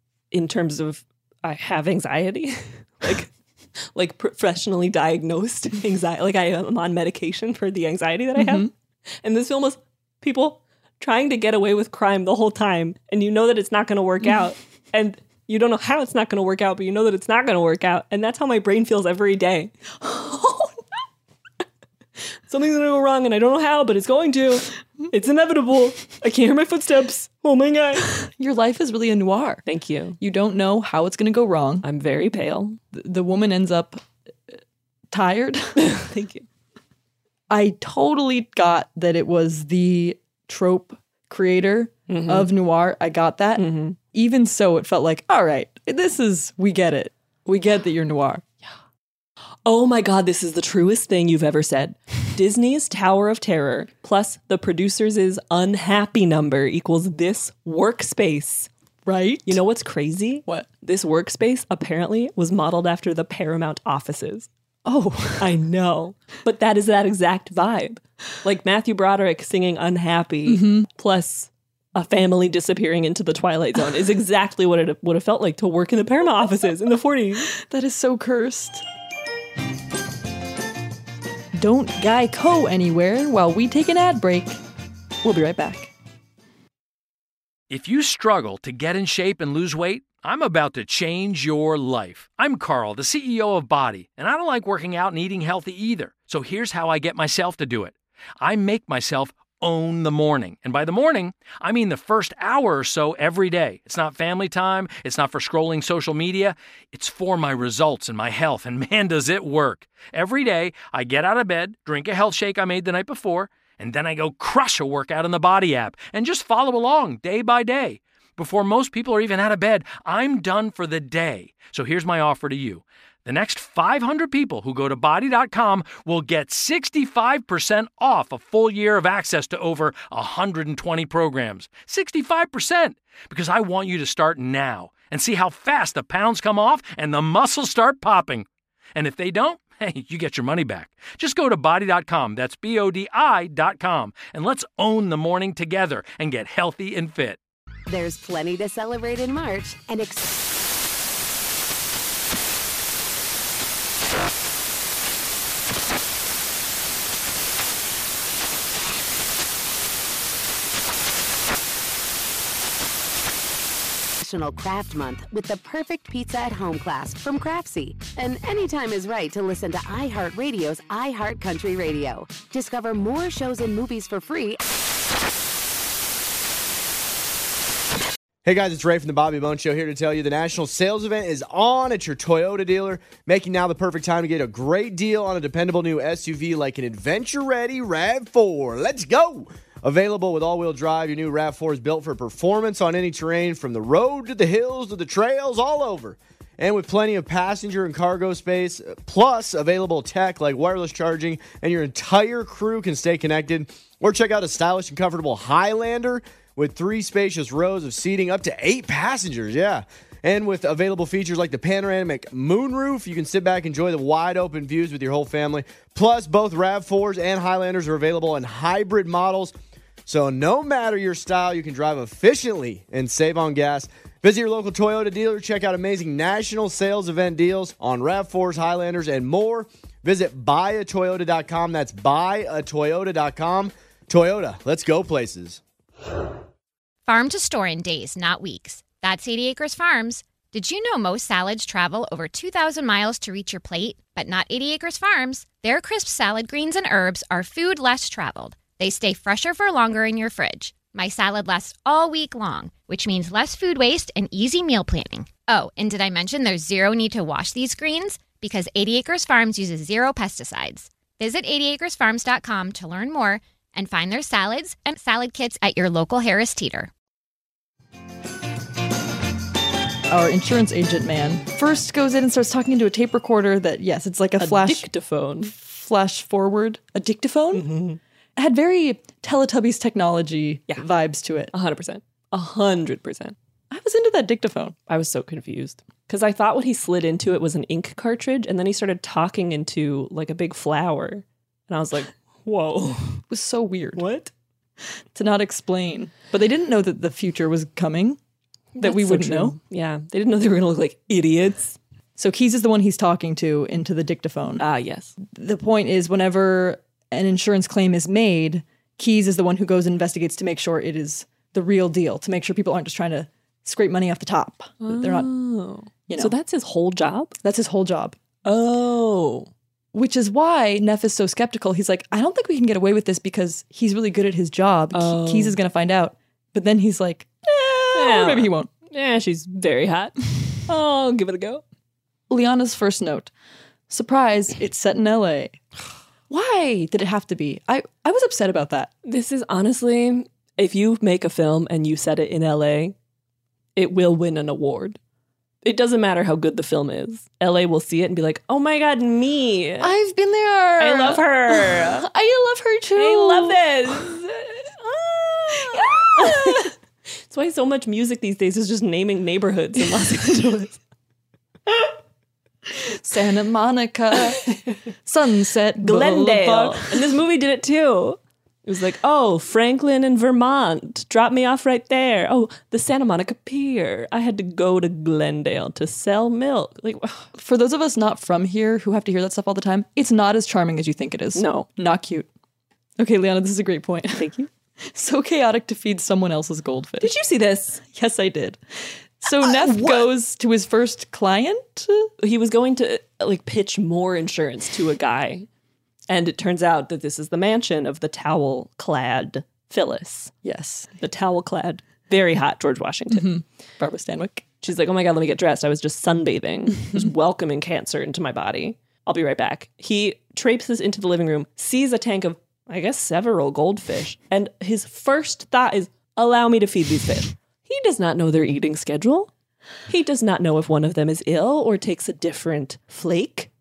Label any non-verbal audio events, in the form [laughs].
in terms of I have anxiety, [laughs] like like professionally diagnosed [laughs] anxiety. Like I am on medication for the anxiety that I have, and this film was people trying to get away with crime the whole time, and you know that it's not going to work out, and you don't know how it's not going to work out, but you know that it's not going to work out, and that's how my brain feels every day. Something's gonna go wrong, and I don't know how, but it's going to. It's inevitable. I can't hear my footsteps. Oh my god! Your life is really a noir. Thank you. You don't know how it's going to go wrong. I'm very pale. The, the woman ends up uh, [laughs] tired. [laughs] Thank you. I totally got that it was the trope creator Mm-hmm. of noir. I got that. Even so, it felt like, all right, this is, we get it. We get that you're noir. Oh my god, this is the truest thing you've ever said. Disney's Tower of Terror plus the producers' unhappy number equals this workspace. Right? You know what's crazy? What? This workspace apparently was modeled after the Paramount offices. Oh, I know. But that is that exact vibe. Like Matthew Broderick singing Unhappy Mm-hmm. plus a family disappearing into the Twilight Zone is exactly what it would have felt like to work in the Paramount offices in the 40s. that is so cursed. Don't Geico anywhere while we take an ad break. We'll be right back. If you struggle to get in shape and lose weight, I'm about to change your life. I'm Carl, the CEO of Body, and I don't like working out and eating healthy either. So here's how I get myself to do it I make myself own the morning. And by the morning, I mean the first hour or so every day. It's not family time, it's not for scrolling social media, it's for my results and my health. And man, does it work. Every day, I get out of bed, drink a health shake I made the night before. And then I go crush a workout in the body app and just follow along day by day. Before most people are even out of bed, I'm done for the day. So here's my offer to you. The next 500 people who go to body.com will get 65% off a full year of access to over 120 programs. 65%! Because I want you to start now and see how fast the pounds come off and the muscles start popping. And if they don't, [laughs] hey, you get your money back. Just go to body.com, that's B O D I.com, and let's own the morning together and get healthy and fit. There's plenty to celebrate in March and ex- National Craft Month with the perfect pizza at home class from Craftsy. And anytime is right to listen to iHeartRadio's iHeartCountry Radio. Discover more shows and movies for free. Hey guys, it's Ray from the Bobby Bone Show here to tell you the national sales event is on at your Toyota dealer, making now the perfect time to get a great deal on a dependable new SUV like an adventure ready RAV4. Let's go! Available with all wheel drive, your new RAV4 is built for performance on any terrain from the road to the hills to the trails, all over. And with plenty of passenger and cargo space, plus available tech like wireless charging, and your entire crew can stay connected. Or check out a stylish and comfortable Highlander with three spacious rows of seating up to eight passengers. Yeah. And with available features like the panoramic moonroof, you can sit back and enjoy the wide open views with your whole family. Plus, both RAV4s and Highlanders are available in hybrid models. So, no matter your style, you can drive efficiently and save on gas. Visit your local Toyota dealer, check out amazing national sales event deals on RAV4s, Highlanders, and more. Visit buyatoyota.com. That's buyatoyota.com. Toyota, let's go places. Farm to store in days, not weeks. That's 80 Acres Farms. Did you know most salads travel over 2,000 miles to reach your plate? But not 80 Acres Farms. Their crisp salad greens and herbs are food less traveled. They stay fresher for longer in your fridge. My salad lasts all week long, which means less food waste and easy meal planning. Oh, and did I mention there's zero need to wash these greens? Because 80 Acres Farms uses zero pesticides. Visit 80acresfarms.com to learn more and find their salads and salad kits at your local Harris Teeter. Our insurance agent man first goes in and starts talking into a tape recorder that, yes, it's like a, A flash dictaphone. Flash forward. A dictaphone? It had very Teletubbies technology vibes to it. 100%. 100%. I was into that dictaphone. I was so confused because I thought when he slid into it was an ink cartridge, and then he started talking into like a big flower, and I was [laughs] like, "Whoa!" It was so weird. What? To not explain. But they didn't know that the future was coming, that we That's so wouldn't true. know. Yeah, they didn't know they were gonna look like idiots. So Keys is the one he's talking to into the dictaphone. Ah, yes. The point is, whenever an insurance claim is made, Keys is the one who goes and investigates to make sure it is the real deal, to make sure people aren't just trying to scrape money off the top. that They're not, you know. So that's his whole job? That's his whole job. Oh. Which is why Neff is so skeptical. He's like, I don't think we can get away with this because he's really good at his job. Ke- Oh. Keys is going to find out. But then he's like, eh, Yeah. or maybe he won't. uh, Yeah, she's very hot. [laughs] oh, I'll give it a go. Liana's first note. Surprise, it's set in LA. [sighs] Why did it have to be? I, I was upset about that. This is honestly, if you make a film and you set it in LA, it will win an award. It doesn't matter how good the film is. LA will see it and be like, "Oh my god, me! [laughs] I've been there. I love her. [laughs] I love her too. I love this." Ah. [laughs] That's why so much music these days is just naming neighborhoods in [laughs] Los Angeles. Santa Monica, [laughs] Sunset Glendale. Boulevard. [laughs] And this movie did it too. It was like, oh, Franklin and Vermont, drop me off right there. Oh, the Santa Monica Pier. I had to go to Glendale to sell milk. [laughs] Like, [sighs] For those of us not from here who have to hear that stuff all the time, it's not as charming as you think it is. No. Not cute. Okay, Liana, this is a great point. [laughs] Thank you. so chaotic to feed someone else's goldfish. Did you see this? Uh, Yes, I did. So Neff goes to his first client. He was going to like pitch more insurance to a guy. And it turns out that this is the mansion of the towel clad Phyllis. Yes. The towel clad, very hot George Washington. Barbara Stanwyck. She's like, oh my God, let me get dressed. I was just sunbathing, just welcoming cancer into my body. I'll be right back. He traipses into the living room, sees a tank of, I guess, several goldfish. And his first thought is, allow me to feed these fish. He does not know their eating schedule. He does not know if one of them is ill or takes a different flake.